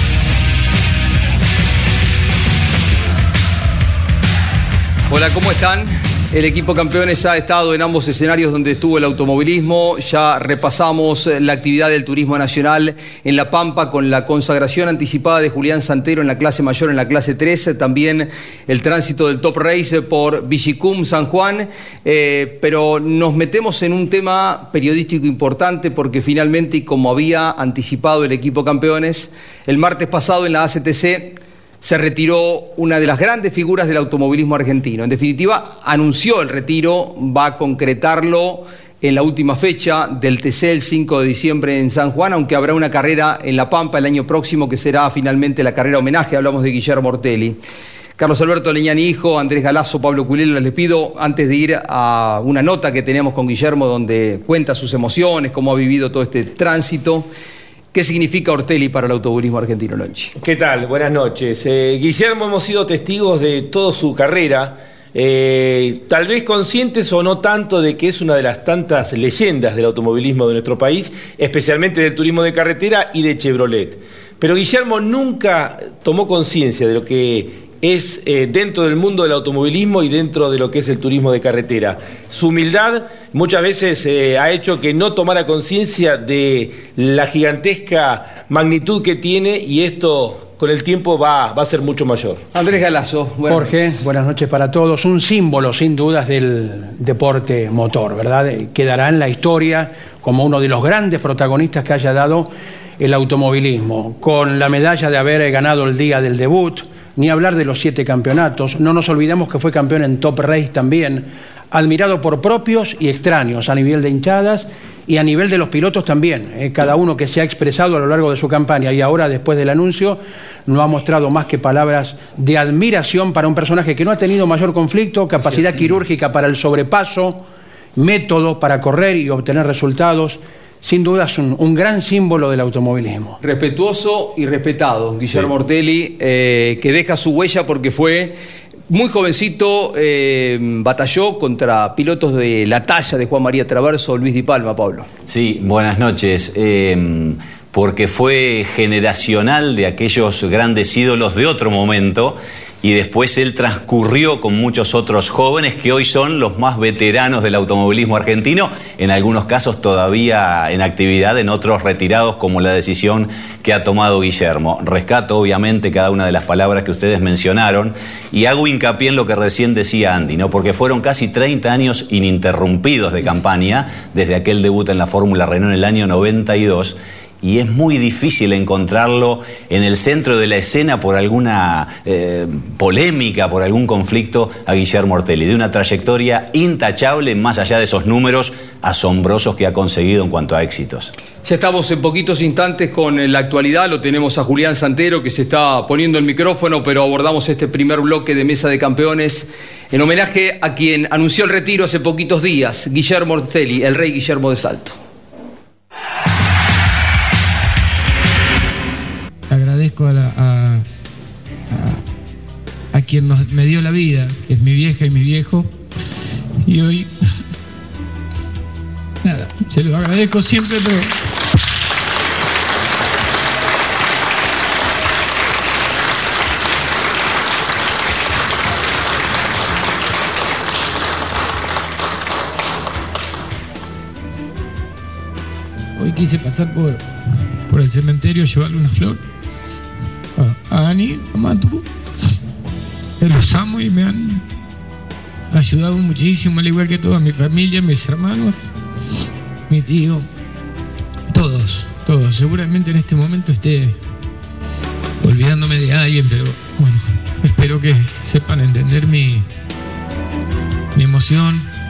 Hola, ¿cómo están? El equipo campeones ha estado en ambos escenarios donde estuvo el automovilismo. Ya repasamos la actividad del turismo nacional en La Pampa con la consagración anticipada de Julián Santero en la clase mayor, en la clase 3. También el tránsito del Top Race por Villicum, San Juan. Eh, pero nos metemos en un tema periodístico importante porque finalmente, y como había anticipado el equipo campeones, el martes pasado en la ACTC se retiró una de las grandes figuras del automovilismo argentino. En definitiva, anunció el retiro, va a concretarlo en la última fecha del TC el 5 de diciembre en San Juan, aunque habrá una carrera en La Pampa el año próximo que será finalmente la carrera homenaje, hablamos de Guillermo Ortelli. Carlos Alberto Leñani Hijo, Andrés Galazo, Pablo Culela, les pido, antes de ir a una nota que teníamos con Guillermo donde cuenta sus emociones, cómo ha vivido todo este tránsito, ¿Qué significa Ortelli para el automovilismo argentino, Lonchi? ¿Qué tal? Buenas noches. Eh, Guillermo, hemos sido testigos de toda su carrera, eh, tal vez conscientes o no tanto de que es una de las tantas leyendas del automovilismo de nuestro país, especialmente del turismo de carretera y de Chevrolet. Pero Guillermo nunca tomó conciencia de lo que es eh, dentro del mundo del automovilismo y dentro de lo que es el turismo de carretera. Su humildad muchas veces eh, ha hecho que no tomara conciencia de la gigantesca magnitud que tiene y esto con el tiempo va, va a ser mucho mayor. Andrés Galazo, buenas Jorge, noches. buenas noches para todos. Un símbolo, sin dudas, del deporte motor, ¿verdad? Quedará en la historia como uno de los grandes protagonistas que haya dado el automovilismo, con la medalla de haber ganado el día del debut, ni hablar de los siete campeonatos. No nos olvidemos que fue campeón en Top Race también, admirado por propios y extraños a nivel de hinchadas y a nivel de los pilotos también. ¿eh? cada uno que se ha expresado a lo largo de su campaña y ahora después del anuncio no ha mostrado más que palabras de admiración para un personaje que no ha tenido mayor conflicto, capacidad quirúrgica para el sobrepaso, método para correr y obtener resultados. Sin duda es un, gran símbolo del automovilismo. Respetuoso y respetado, Guillermo Ortelli, eh, que deja su huella porque fue muy jovencito, eh, batalló contra pilotos de la talla de Juan María Traverso, Luis Di Palma, Pablo. Sí, buenas noches. Eh, porque fue generacional de aquellos grandes ídolos de otro momento y después él transcurrió con muchos otros jóvenes que hoy son los más veteranos del automovilismo argentino, en algunos casos todavía en actividad, en otros retirados como la decisión que ha tomado Guillermo. Rescato obviamente cada una de las palabras que ustedes mencionaron y hago hincapié en lo que recién decía Andy, ¿no? porque fueron casi 30 años ininterrumpidos de campaña desde aquel debut en la Fórmula Renault en el año 92 y es muy difícil encontrarlo en el centro de la escena por alguna eh, polémica, por algún conflicto a Guillermo Ortelli, de una trayectoria intachable más allá de esos números asombrosos que ha conseguido en cuanto a éxitos. Ya estamos en poquitos instantes con la actualidad, lo tenemos a Julián Santero que se está poniendo el micrófono, pero abordamos este primer bloque de Mesa de Campeones en homenaje a quien anunció el retiro hace poquitos días, Guillermo Ortelli, el rey Guillermo de Salto. Agradezco a, a, quien me dio la vida, que es mi vieja y mi viejo. Y hoy, nada, se lo agradezco siempre, pero... Hoy quise pasar por, por el cementerio, llevarle una flor a Ani, a Matu. Los amo y me han ayudado muchísimo, al igual que toda mi familia, mis hermanos, mi tío, todos, todos. Seguramente en este momento esté olvidándome de alguien, pero bueno, espero que sepan entender mi, mi emoción